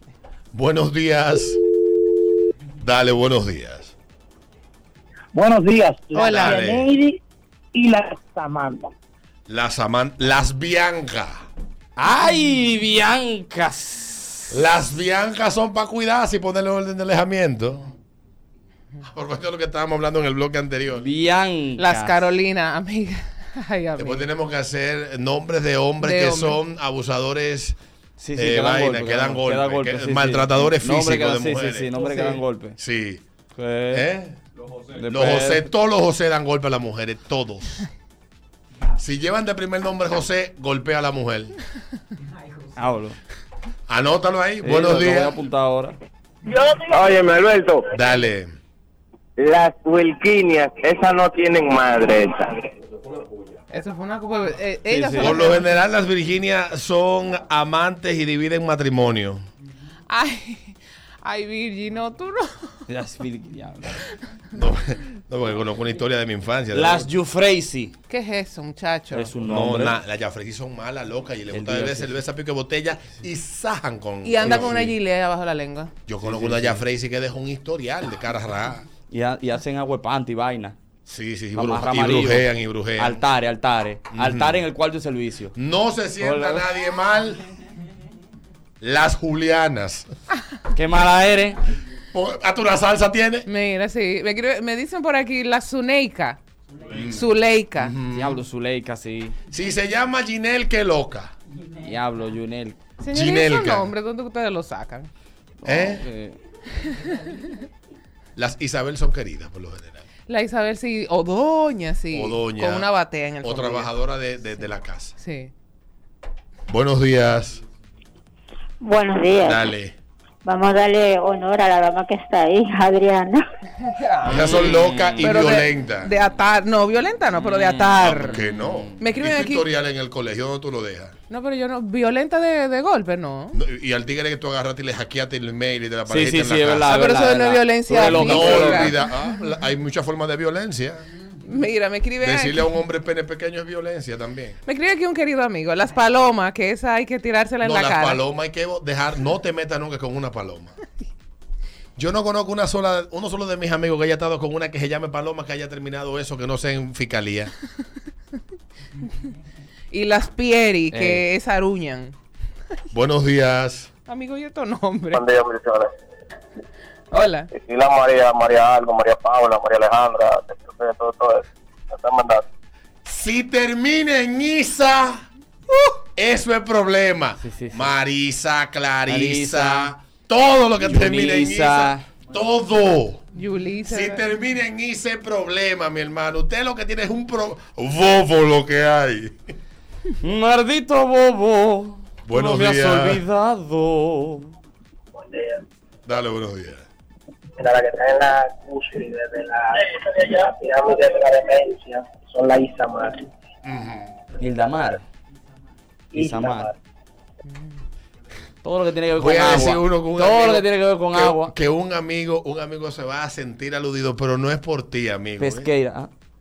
Buenos días. Dale, buenos días. Buenos días. Hola. La Lady y la Samantha. Las aman, las Bianca. ¡Ay, Biancas! Las Biancas son para cuidarse y ponerle orden de alejamiento. Por cuestión de lo que estábamos hablando en el bloque anterior. Biancas. Las Carolina, amiga. Ay, amiga. Después tenemos que hacer nombres de hombres De que hombre. son abusadores, Sí, eh, vaina, que dan queda golpe, que- maltratadores Nombre que físicos dan- de sí, Sí, sí, mujeres. nombre que Sí. dan golpes. Pues, sí. Sí. ¿Eh? Después- Los José, todos los José dan golpe a las mujeres, todos. Si llevan de primer nombre José, golpea a la mujer. Hablo. Anótalo ahí. Sí, lo- Buenos Ah, Eh, lo voy a días. apuntar ahora. Óyeme, Alberto, Dale. las Wilkinias, esas no tienen madre, esas. Eso fue una. culpa- eh, ellas sí. son Por las- lo general, las Virginias son amantes y dividen matrimonio. Ay, ay, Virgin, no, tú no. Las Vil- diablo. No, no, porque conozco una historia de mi infancia. Las Jufreisi. ¿Qué es eso, muchacho? Es un No, nombre. na, las Jafresi son malas, locas, y les El gusta beber Dios, sí. cerveza pico de botella y sajan con. Y anda Sí, con una sí. gilet abajo la lengua. Yo conozco una Jafresi que dejó un historial de cara rara. Y, ha- y hacen agua de panty, vaina. Sí, sí, sí, La bru- marra y amarillo. brujean y brujean. Altare, altare. Altare en el cuarto de servicio. No se sienta Hola. nadie mal. Las Julianas. Qué mala eres. Po- ¿A tu una salsa tiene? Mira, sí. Me, escribe- me dicen por aquí la Zuneika. Mm. Zuleika. Diablo, Zuleika, sí. Si se llama Ginel, qué loca. Diablo, Junel. Señores, esos Ginelka. nombres, ¿dónde ustedes lo sacan? ¿Eh? Eh, Las Isabel son queridas, por lo general. La Isabel sí, o Doña sí. O doña. Con una batea en el O sombrero. trabajadora de, de- de la casa. Sí. Buenos días. Buenos días. Dale. Vamos a darle honor a la dama que está ahí, Adriana. Ellas son locas y Ah. Pero de- violentas. De, atar. No, violenta no, Mm. pero de atar. que no. Ah, Me escriben Di tu aquí- tutorial en el colegio donde tú lo dejas. No, pero yo no. Violenta de, de golpe, no. No, Y al tigre que tú agarraste y le hackeaste el mail y te la Sí, apareciste sí, en sí, la es casa. verdad. Ah, pero es eso verdad, no es verdad. violencia Tú eres loca. No Tú física. eres loca. olvida. Ah, la- hay muchas formas de violencia. Mira, me escriben Decirle a aquí. un hombre pene pequeño es violencia también. Me escribe aquí un querido amigo. Las palomas, que esa hay que tirársela en No, la las cara. palomas hay que bo- dejar, no te metas nunca con una paloma. Yo no conozco una sola, uno solo de mis amigos que haya estado con una que se llame paloma que haya terminado eso, que no sea en fiscalía. Y las pieri, que Ey. es aruñan. Buenos días. Amigo, ¿y estos nombres? Buen día, bendiciones. Hola. Y la María, María Algo, María Paula, María Alejandra, todo, todo, todo eso. Están mandadas. Si termina en Isa, ¡uh! eso es problema. Sí, sí, sí. Marisa, Clarisa, Clarisa, todo lo que termine en Yunisa. Isa. Todo. Yulisa. Si termina en ese problema, mi hermano. Usted lo que tiene es un pro... bobo lo que hay. Maldito bobo. Buenos no me días. has olvidado. Dale, buenos días. Mira, la que está en la cúspide de la, de la pirámide de la demencia son la Isamar. Hildamar. Isamar. Todo lo que tiene que ver con Voy a agua. decir uno con un Todo amigo lo que tiene que ver con que- agua. Que un amigo, un amigo se va a sentir aludido, pero no es por ti, amigo. ¿eh? Pesqueira. ah.